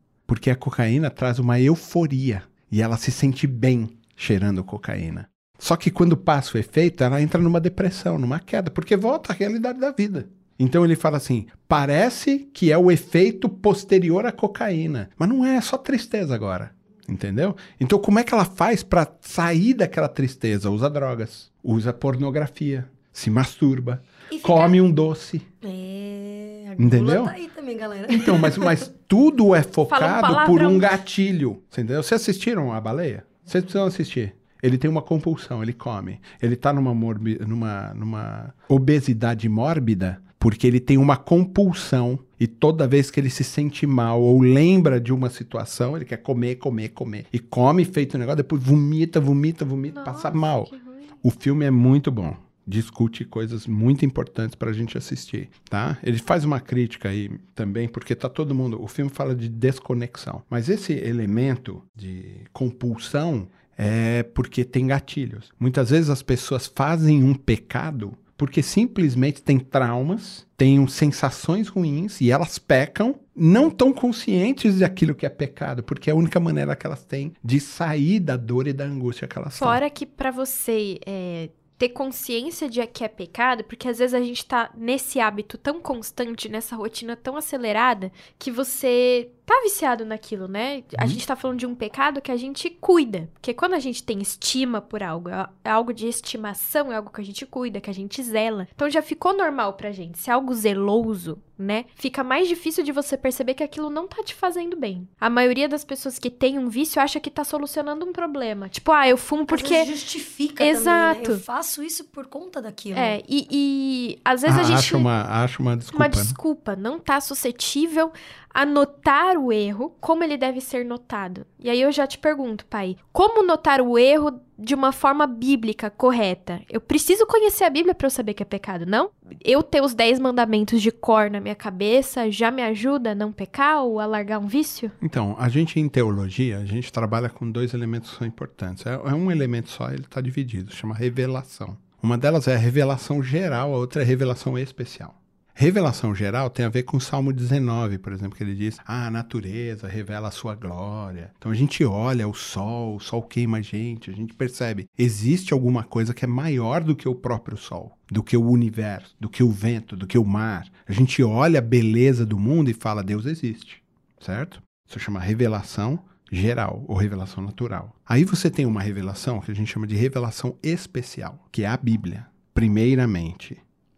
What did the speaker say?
Porque a cocaína traz uma euforia e ela se sente bem cheirando cocaína. Só que quando passa o efeito, ela entra numa depressão, numa queda, porque volta à realidade da vida. Então ele fala assim: parece que é o efeito posterior à cocaína, mas não é, é só tristeza agora. Entendeu? Então, como é que ela faz para sair daquela tristeza? Usa drogas, usa pornografia, se masturba, fica... come um doce. É, a entendeu? Tá aí também, galera. Então, mas, mas tudo é focado por um gatilho. Entendeu? Vocês assistiram a baleia? Vocês precisam assistir. Ele tem uma compulsão, ele come. Ele está numa, numa, numa obesidade mórbida porque ele tem uma compulsão e toda vez que ele se sente mal ou lembra de uma situação, ele quer comer, comer, comer. E come feito um negócio, depois vomita, vomita, vomita, Nossa, passa mal. O filme é muito bom. Discute coisas muito importantes para a gente assistir, tá? Ele faz uma crítica aí também, porque tá todo mundo. O filme fala de desconexão, mas esse elemento de compulsão é porque tem gatilhos. Muitas vezes as pessoas fazem um pecado porque simplesmente têm traumas, têm sensações ruins e elas pecam, não tão conscientes daquilo que é pecado, porque é a única maneira que elas têm de sair da dor e da angústia que elas Fora que para você é, ter consciência de que é pecado, porque às vezes a gente tá nesse hábito tão constante, nessa rotina tão acelerada, que você tá viciado naquilo, né? A uhum. gente tá falando de um pecado que a gente cuida. Porque quando a gente tem estima por algo, é, é algo de estimação, é algo que a gente cuida, que a gente zela. Então já ficou normal pra gente. Se é algo zeloso, né? Fica mais difícil de você perceber que aquilo não tá te fazendo bem. A maioria das pessoas que tem um vício acha que tá solucionando um problema. Tipo, ah, eu fumo porque. Às justifica Exato. Também, né? Eu faço isso por conta daquilo. É, e, e às vezes ah, a gente. Acha uma, acha uma desculpa. Uma desculpa. Né? Não tá suscetível anotar o erro, como ele deve ser notado. E aí eu já te pergunto, pai, como notar o erro de uma forma bíblica correta? Eu preciso conhecer a Bíblia para eu saber que é pecado, não? Eu ter os dez mandamentos de cor na minha cabeça já me ajuda a não pecar ou a largar um vício? Então, a gente em teologia, a gente trabalha com dois elementos que são importantes. É, é um elemento só, ele está dividido, chama revelação. Uma delas é a revelação geral, a outra é a revelação especial. Revelação geral tem a ver com o Salmo 19, por exemplo, que ele diz: Ah, a natureza revela a sua glória. Então a gente olha o sol, o sol queima a gente, a gente percebe, existe alguma coisa que é maior do que o próprio sol, do que o universo, do que o vento, do que o mar. A gente olha a beleza do mundo e fala: Deus existe, certo? Isso chama revelação geral ou revelação natural. Aí você tem uma revelação que a gente chama de revelação especial, que é a Bíblia, primeiramente.